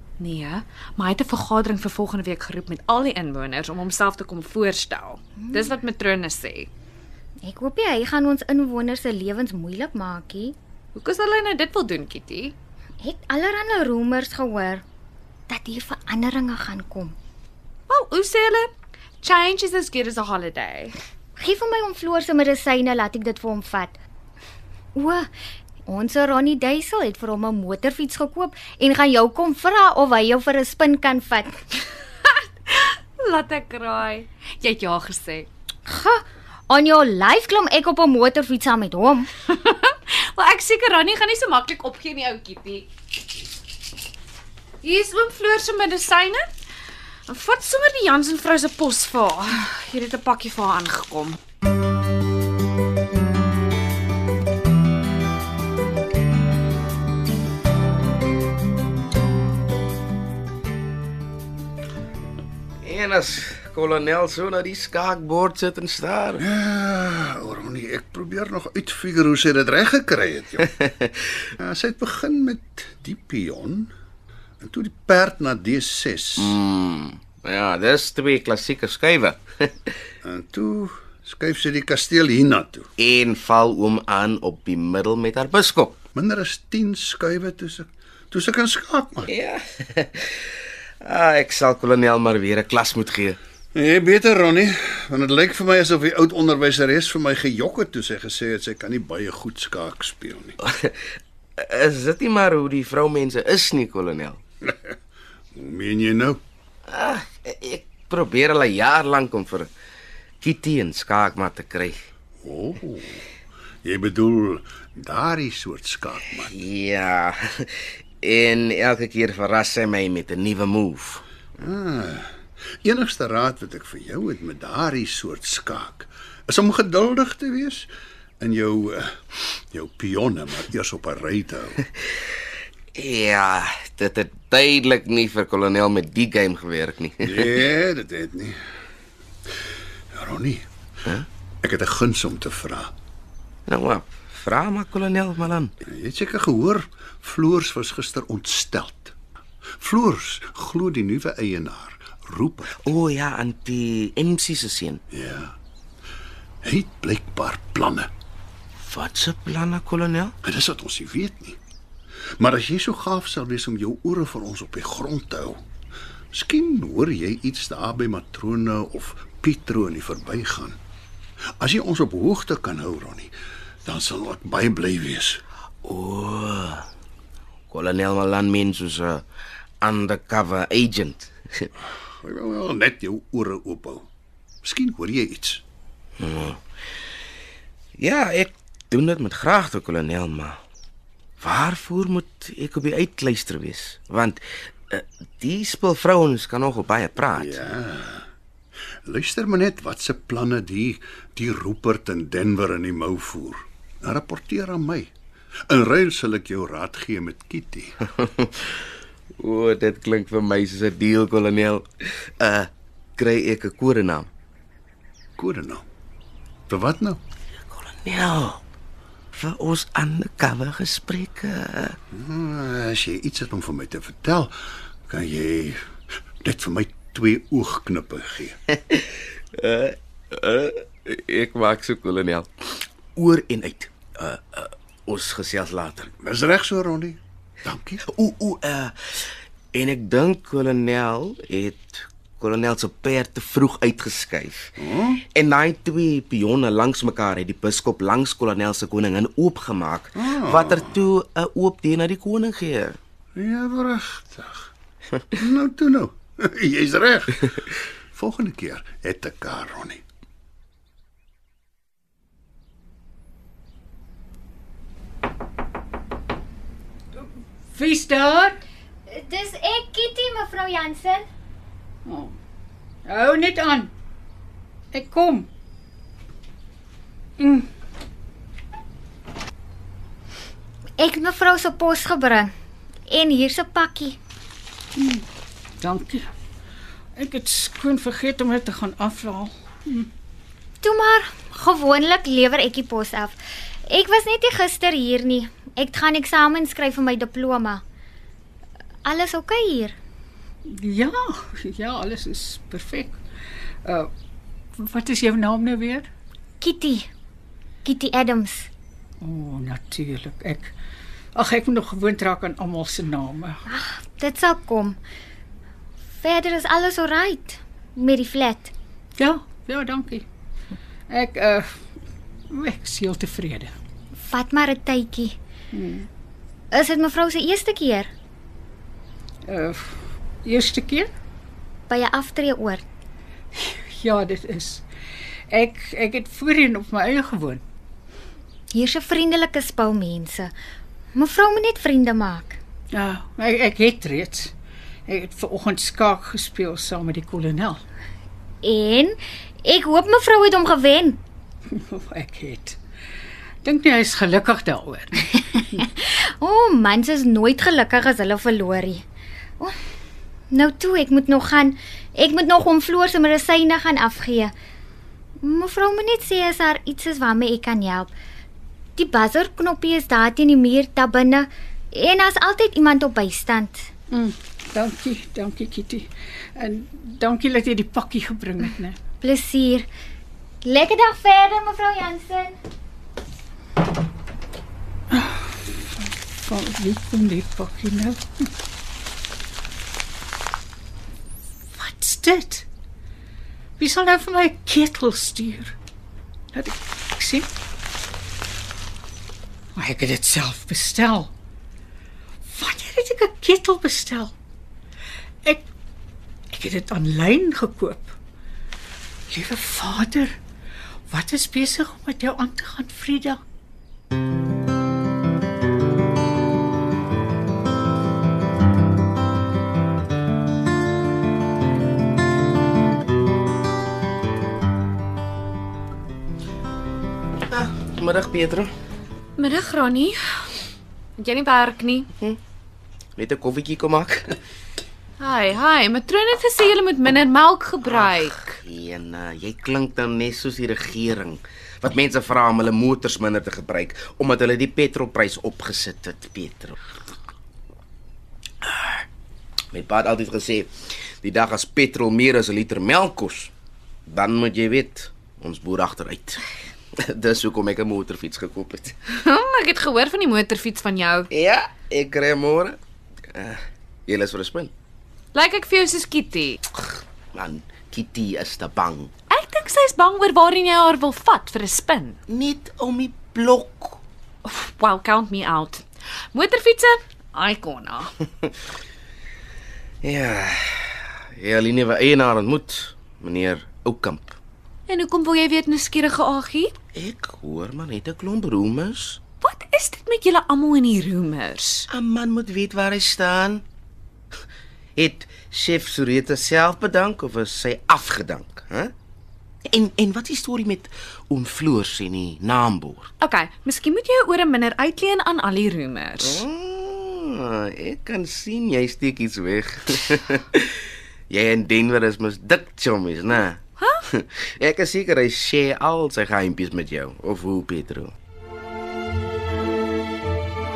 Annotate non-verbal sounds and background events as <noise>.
Nee, maar hy het 'n vergadering vir volgende week geroep met al die inwoners om homself te kom voorstel. Dis wat matrone sê. Ek hoop nie hy gaan ons inwoners se lewens moeilik maak nie. Hoekom sal hy nou dit wil doen, Kitty? Het allerlei roemers gehoor dat hier veranderinge gaan kom. Wel, hoe sê hulle? Change is as good as a holiday. Gee vir my om Floor se medisyne, laat ek dit vir hom vat. O, ons Ronnie Duisel het vir hom 'n motorfiets gekoop en gaan jou kom vra of hy jou vir 'n spin kan vat. <laughs> Laat ek raai. Jy het ja gesê. <laughs> Ga, on your life klim ek op 'n motorfiets saam met hom. Wel, ek seker Ronnie gaan nie so maklik opgee nie, ou Kitty. Hier is oom Floor se medisyne. En Vat sommer die Jansen vrou se pos vir haar. Hier het 'n pakkie vir haar aangekom. En as kolonel so na die skaakbord sit en staar. Ja, Ronnie, ek probeer nog uitfigure hoe sy dit reg gekry het, joh. Ja, sy het begin met die pion en toe die perd na D6 Mm, ja, dis twee klassieke skuwe. <laughs> en toe skuif sy die kasteel hiernatoe. Een val oom aan op die middel met haar biskop. Minder as 10 skuwe toe sy toe sy kan skaak maak. Ja. <laughs> Ah, ek sal kolonel maar weer 'n klas moet gee. Nee, beter Ronnie, want dit lyk vir my asof die oud onderwyseres vir my gejok het toe sy gesê het sy kan nie baie goed skaak speel nie. Is dit nie maar hoe die vroumense is nie, kolonel? Hoe meen jy nou? Ag, ek probeer al 'n jaar lank om vir Kitty en skaak maar te kry. O. Oh, jy bedoel daardie soort skaak man. Ja. <laughs> En elke keer verras sy my met 'n nuwe move. Ah, enigste raad wat ek vir jou het met daardie soort skaak is om geduldig te wees en jou eh, jou pionne maar eers op 'n ry te hou. Ja, dit het duidelik nie vir kolonel met die game gewerk nie. Nee, dit het nie. Ja, Ronnie, hè? Ek het 'n guns om te vra. <laughs> Nou maar, vra maar kolonel Malan. Jy het seker gehoor Floors was gister ontsteld. Floors glo die nuwe eienaar roep. O oh, ja, antie MC se seun. Ja. Hy het blykbaar planne. Wat se planne kolonel? Maar dis wat ons nie weet nie. Maar as jy so gaaf sal wees om jou ore vir ons op die grond te hou. Miskien hoor jy iets daar by matrone of Pietro in die verbygaan. As jy ons op hoogte kan hou, Ronnie, dan sal ek baie bly wees. Kolonel Malan mens soos 'n undercover agent. <laughs> Ek wil wel net jou ore oop hou. Miskien hoor jy iets. ja, ek doen dit met graagte kolonel, maar waarvoor moet ek op die uitluister wees? Want uh, die spelvrouens kan nogal baie praat. Ja. Luister maar net wat se planne die die Rupert in Denver in die mou voer. En Rapporteer aan my. In ruil sal ek jou raad gee met Kitty. O, dit klink vir my soos 'n deal, kolonel. Uh, kry ek 'n kodenaam? Kode nou. Vir wat nou? Kolonel. Vir ons undercover gesprekke. Ah, As jy iets het om vir my te vertel, kan jy net vir my twee oogknippe gee. Uh, ek maak so kolonel. Oor en uit. Uh, uh ons gesels later. Dis reg so, Ronnie. Dankie. O, o, uh en ek dink kolonel het kolonel se perd te vroeg uitgeskuif. Hm? Hmm? En daai twee pionne langs mekaar het die biskop langs kolonel se koningin oopgemaak, hmm. watter toe 'n oop deur na die koning gee. Ja, regtig. Nou toe nou. <laughs> Jy's <laughs> reg. Volgende keer het ek haar, Ronnie. Wie's daar? Dis ek Kitty mevrou Jansen. Oh. Hou net aan. Ek kom. Ek het mevrou se pos gebring en hier's 'n pakkie. Dankie. Ek het skoon vergeet om dit te gaan aflaai. Toe maar, gewoonlik lewer ek die pos af. Ek was net nie gister hier nie. Ek gaan eksamen skryf vir my diploma. Alles oukei okay hier? Ja, ja, alles is perfek. Uh wat is jou naam nou weer? Kitty. Kitty Adams. O, oh, natuurlik. Ek Ag, ek moet nog gewoond raak aan almal se name. Dit sal kom. Verder is alles oukei met die flat. Ja, ja, dankie. Ek uh ek is heel tevrede. Vat maar 'n tydjie. Is dit mevrou se eerste keer Uh eerste keer? by 'n aftreeoort? Ja, dit is. Ek ek het voorheen op my eie gewoon. Hier's 'n vriendelike spou mense. Mevrou moet net vriende maak. Ja, ek ek het reeds. Ek het ver oggend skaak gespeel saam met die kolonel. <laughs> En ek hoop mevrou het hom gewen. ek het. Dink nie hy is gelukkig daaroor. O, oh, mans is nooit gelukkig as hulle verloor nie. O, nou toe, ek moet nog gaan. Ek moet nog om Floor se medisyne gaan afgee. Mevrou moet net sê as daar iets is waarmee ek kan help. Die buzzer knoppie is daar teen die muur ta binne en daar's altyd iemand op bystand. Mm, dankie, dankie Kitty. En dankie dat jy die pakkie gebring het, né? Plesier. Lekker dag verder mevrou Jansen. Kom, wie kom die pakkie nou? Wat's dit? Wie sal nou vir my 'n ketel stuur? Laat ek, ek sien. Maar ek het dit self bestel. Wanneer het ek 'n ketel bestel? Ek ek het dit aanlyn gekoop. Liewe Vader, wat is besig om met jou aan te gaan, Frida? Ah, middag Pietro. Middag Ronnie. Jy nie werk nie. Net 'n koffietjie kom maak. Hi, hi. Matroon het gesê jy moet minder melk gebruik. En uh, jy klink dan net soos die regering wat mense vra om hulle motors minder te gebruik omdat hulle die petrolprys opgesit het, Pietro. Ah, My pa het altyd gesê, die dag as petrol meer as 'n liter melk kos, dan moet jy weet, ons boer agteruit. <laughs> Dis hoekom ek 'n motorfiets gekoop het. <laughs> Hm, <laughs> ek het gehoor van die motorfiets van jou. Ja, ek kry môre. Uh, jy is vir 'n spin. Lyk ek vir jou soos Kitty? Man, Kitty is te bang. Ek dink sy's bang oor waarheen jy haar wil vat vir 'n spin. Net om die blok. Wow, count me out. Motorfietsse, ikona. Ja. Ja, Aline was eenaar ontmoet, meneer Oukamp. <laughs> En hoekom wil jy weet nuuskierige Agie? Ek hoor maar net 'n klomp roemers. Wat is dit met julle almal in die roemers? 'n Man moet weet waar hy staan. Het chef Sureta self bedank of is sy afgedank, hè? En en wat is die storie met oom Floors en die naambord? Okay, miskien moet jy jou ore minder uitleen aan al die roemers. Ah, ek kan sien jy steek iets weg. <laughs> jy en Denver is mos dik chommies, né? Huh? <laughs> ek is seker hy share al sy geheimpies met jou of hoe Petro?